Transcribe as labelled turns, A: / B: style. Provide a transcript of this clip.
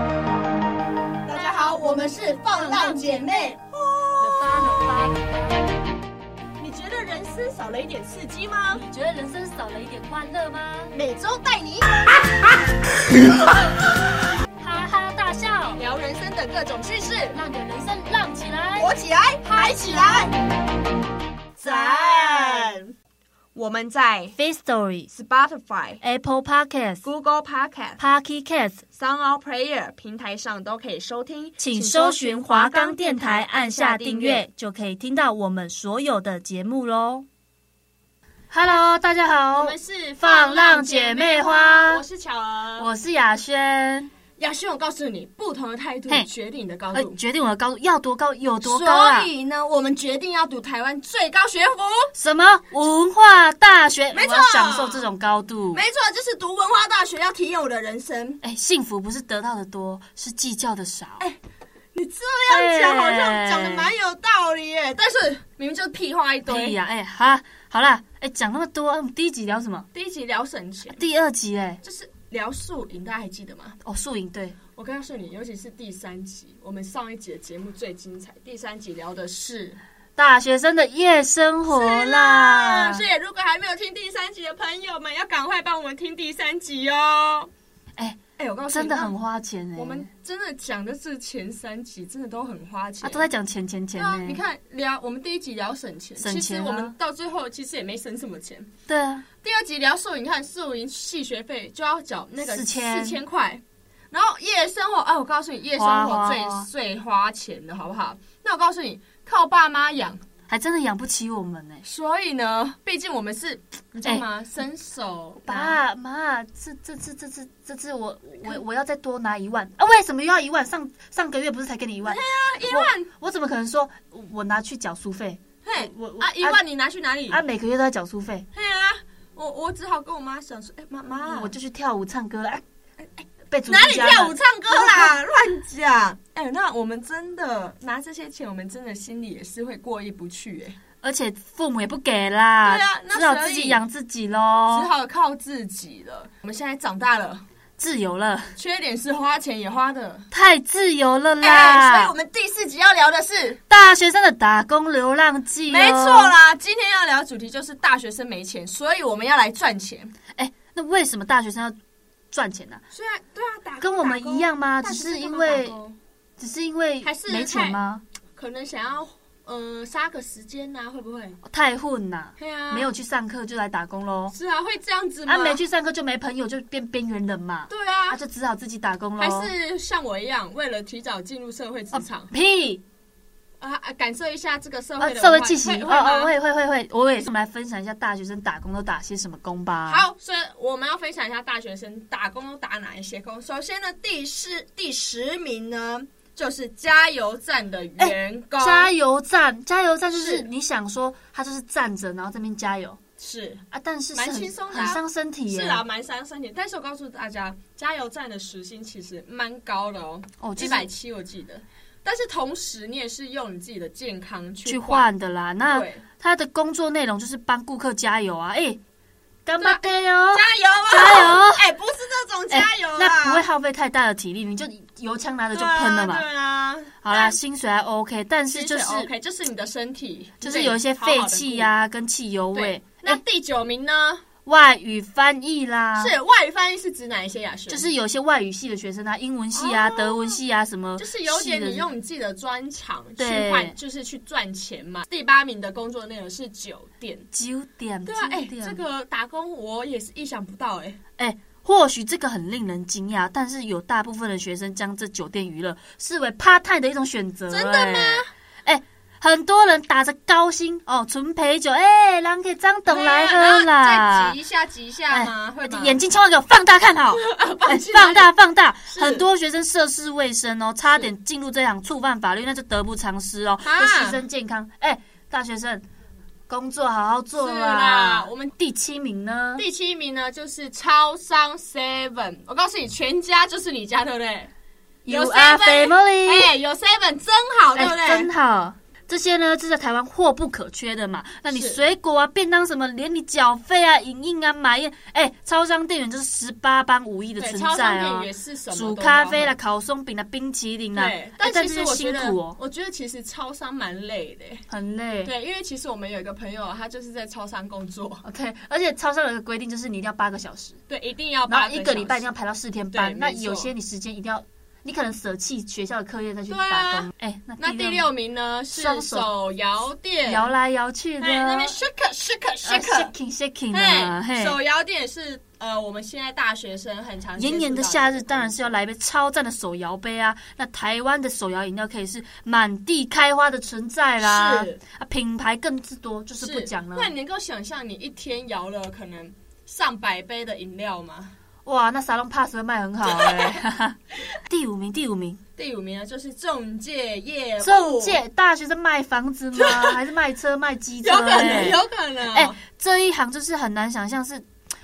A: 大家好，我们是放浪姐妹。你觉得人生少了一点刺激吗？
B: 觉得人生少了一点欢乐吗？
A: 每周带 你
B: 哈哈大笑，
A: 聊人生的各种趣事，
B: 让你的人生浪起来。
A: 火起来，嗨起来，赞！我们在
B: Face Stories、
A: Spotify、
B: Apple Podcasts、
A: Google Podcast、
B: Pocket Casts，
A: Sound Out Player 平台上都可以收听，
B: 请搜寻华冈电台，按下订阅。就可以听到我们所有的节目喽。Hello，大家好，
A: 我们是
B: 放浪姐妹花
A: 我是巧儿。
B: 我是雅轩。
A: 雅轩，我告诉你，不同的态度
B: 嘿
A: 决定你的高
B: 呃，
A: 度。
B: 决定我的高度要多高有多高啊
A: 所？以呢，我们决定要读台湾最高学府，
B: 什么文化大学？
A: 没错
B: 我要享受这种高度
A: 没。错，就是读文化大学，要体验我的人生。
B: 哎，幸福不是得到的多，是计较的少。
A: 哎你这样讲好像
B: 哎
A: 讲的蛮有道理耶，但是明明就是屁话一
B: 对
A: 堆。
B: 哎呀、哎，好啦，好啦，哎，讲那么多，我们第一集聊什么？
A: 第一集聊省钱，
B: 第二集哎，
A: 就是聊宿营，大家还记得吗？
B: 哦，宿营对，
A: 我告诉你，尤其是第三集，我们上一集的节目最精彩。第三集聊的是
B: 大学生的夜生活啦。
A: 所以如果还没有听第三集的朋友们，要赶快帮我们听第三集哦。
B: 哎
A: 哎、我告诉你，
B: 真的很花钱哎、
A: 我们真的讲的是前三集，真的都很花钱。
B: 啊都在讲钱钱钱欸
A: 对
B: 呢、
A: 啊，你看聊我们第一集聊省钱，
B: 省
A: 其实
B: 钱啊
A: 我们到最后其实也没省什么钱。
B: 对啊，
A: 第二集聊宿营，你看宿营系学费就要缴那个
B: 4000
A: 四千块，然后夜生活，哎，我告诉你，夜生
B: 花
A: 活
B: 花
A: 最
B: 花
A: 最花钱的好不好？那我告诉你，靠爸妈养，
B: 还真的养不起我们哎、
A: 所以呢，毕竟我们是，你知道吗？伸手拿
B: 爸嗯妈，这这次这次这次我我我要再多拿一万啊？为什么又要一万？上上个月不是才给你一 万？
A: 一万，
B: 我怎么可能说我我拿去缴书费？
A: 嘿，
B: 我我
A: 啊，一万你拿去哪里？
B: 啊，每个月都在缴书费，
A: 嘿啊，我我只好跟我妈想说，哎，妈妈，
B: 我就去跳舞唱歌了。啊被逐
A: 哪里
B: 出家
A: 跳舞
B: 门
A: 唱歌啦，乱讲。哎、那我们真的拿这些钱，我们真的心里也是会过意不去、哎
B: 而且父母也不给啦，
A: 对啊那
B: 只好
A: 所以
B: 自己养自己
A: 哎，只
B: 喽，
A: 好靠自己了。我们现在长大了，
B: 自由了，
A: 缺点是花钱也花的。
B: 太自由了
A: 哎、
B: 啦！
A: 所以我们第四集要聊的是，
B: 大学生的打工流浪记，哦
A: 没错。啦。今天要聊的主题就是大学生没钱，所以我们要来赚钱。
B: 哎，那为什么大学生要赚钱呢、
A: 虽然对啊，打
B: 跟我们一，样吗？
A: 打
B: 只
A: 工
B: 是因
A: 大学
B: 为
A: 生干嘛打工
B: 只是因为
A: 还是
B: 没钱吗？
A: 可能想要呃杀个时间呐、会不会？
B: 太混呐、
A: 对啊，
B: 没有去上课就来打工喽。
A: 是啊，会这样子吗？
B: 啊，没去上课就没朋友，就变边缘人嘛。
A: 对啊，
B: 啊，就只好自己打工喽。
A: 还是像我一样，为了提早进入社会职场
B: 哦屁！
A: 啊啊，感受一下这个社
B: 啊
A: 会，的
B: 社会
A: 文化
B: 气息
A: 会
B: 哦
A: 会吗
B: 哦，会会会会，我也是。我们来分享一下大学生打工都打些什么工吧。，
A: 好，所以我们要分享一下大学生打工都打哪一些工。首先呢，第十第十名呢，就是加油站的员工，
B: 哎加油站，加油站就是
A: 是
B: 你想说他就是站着，然后这边加油
A: 是
B: 啊，但是是
A: 蛮
B: 很
A: 轻松的啊
B: 很伤身体耶。
A: 是啊，蛮伤身体。但是我告诉大家，加油站的时薪其实蛮高的哦，
B: 哦，
A: 一
B: 就是
A: 百七我记得。但是同时，你也是用你自己的健康去
B: 去换的啦。那
A: 对，
B: 他的工作内容就是帮顾客加油啊，哎、干
A: 对
B: 巴
A: 啊
B: 爹哟！
A: 加油啊！
B: 加油！
A: 哎、不是这种加油
B: 哎
A: 啊！
B: 那不会耗费太大的体力，你就油枪拿着就喷了嘛。
A: 对啊，对啊
B: 好啦，，薪水还 OK，但是
A: 但
B: 就是
A: OK，就是你的身体，
B: 就是有一些废气
A: 啊。
B: 呀、跟汽油味
A: 对。，哎那第九名呢？
B: 外语翻译啦，
A: 是外语翻啊译是指哪一些雅学？
B: 就是有些外语系的学生啊，英文系啊、
A: 哦
B: 德文系啊什么
A: 就
B: 系的，
A: 是有点你用你自己的专长去
B: 对
A: 换，就是去赚钱嘛。第八名的工作内容是酒店，
B: 九点，
A: 对啊，哎、
B: 九点
A: 这个打工我也是意想不到哎、
B: 哎，或许这个很令人惊讶，但是有大部分的学生将这酒店娱乐视为 part time 的一种选择、
A: 真的吗
B: 哎？哎，很多人打着高薪哦，纯陪酒，哎、人给张董来
A: 啊
B: 喝
A: 然后再
B: 啦哎
A: 挤。一下挤一下嘛，会吗？
B: 眼睛千万给我放大看 好，哎放大放大，
A: 是
B: 很多学生涉世未深哦，差点进入这行触犯法律，那就得不偿失哦，
A: 啊
B: 会牺牲健康。哎，大学生，工作好好做
A: 是
B: 啦
A: 啦。我们
B: 第七名呢？
A: 第七名呢，就是超商 Seven。我告诉你，全家就是你家，对不对？
B: You
A: 有
B: are
A: seven，
B: family，
A: 哎、有 Seven 真好，哦对不对？
B: 哎真好。这些呢，是在台湾货不可缺的嘛。那你
A: 是
B: 水果啊、便当什么，连你缴费啊、影印啊、买印，哎，超商店员就是十八般武艺的
A: 对，
B: 存
A: 超商
B: 在
A: 店
B: 啊。
A: 也是什么
B: 煮
A: 都
B: 咖啡
A: 有
B: 啦、烤松饼啦、冰淇淋啦，
A: 对
B: 哎，
A: 但
B: 但
A: 其实
B: 是
A: 我觉
B: 辛
A: 得，
B: 苦哦，
A: 我觉得其实超商蛮累的欸。
B: 很累。
A: 对，因为其实我们有一个朋友，他就是在超商工作，
B: OK，而且超商有一个规定，就是你一定要八个小时，
A: 对，一定要
B: 然
A: 哦八
B: 后一个礼拜一
A: 小
B: 定要
A: 时
B: 排到四天班。
A: 对
B: 那
A: 没错
B: 有些你时间一定要，你可能舍弃学校的课业再去
A: 对啊
B: 打工。哎，那
A: 那第六名呢是
B: 双手
A: 手摇店，
B: 摇来摇去
A: 对，
B: 的，
A: 那边 shake shake
B: 啊
A: shake。
B: shaking shaking 啊，
A: 嘿，
B: 嘿。
A: 手摇店是呃，我们现在大学生很常接触
B: 炎炎的
A: 到
B: 夏
A: 的
B: 日当然是要来杯超赞的手摇杯啊！那台湾的手摇饮料可以是满地开花的存在啦，
A: 是
B: 啊，品牌更之多，就是
A: 是
B: 不讲了。
A: 那你能够想象你一天摇了可能上百杯的饮料吗？
B: 哇，那沙龙 pass 会卖很好哎、哈哈。 第五名，第五名，
A: 第五名呢就是中介业务，
B: 中介大学生卖房子 吗？还是卖车卖机车、
A: 有可能，
B: 欸？
A: 有可能，哦
B: 哎、这一行就是很难想象是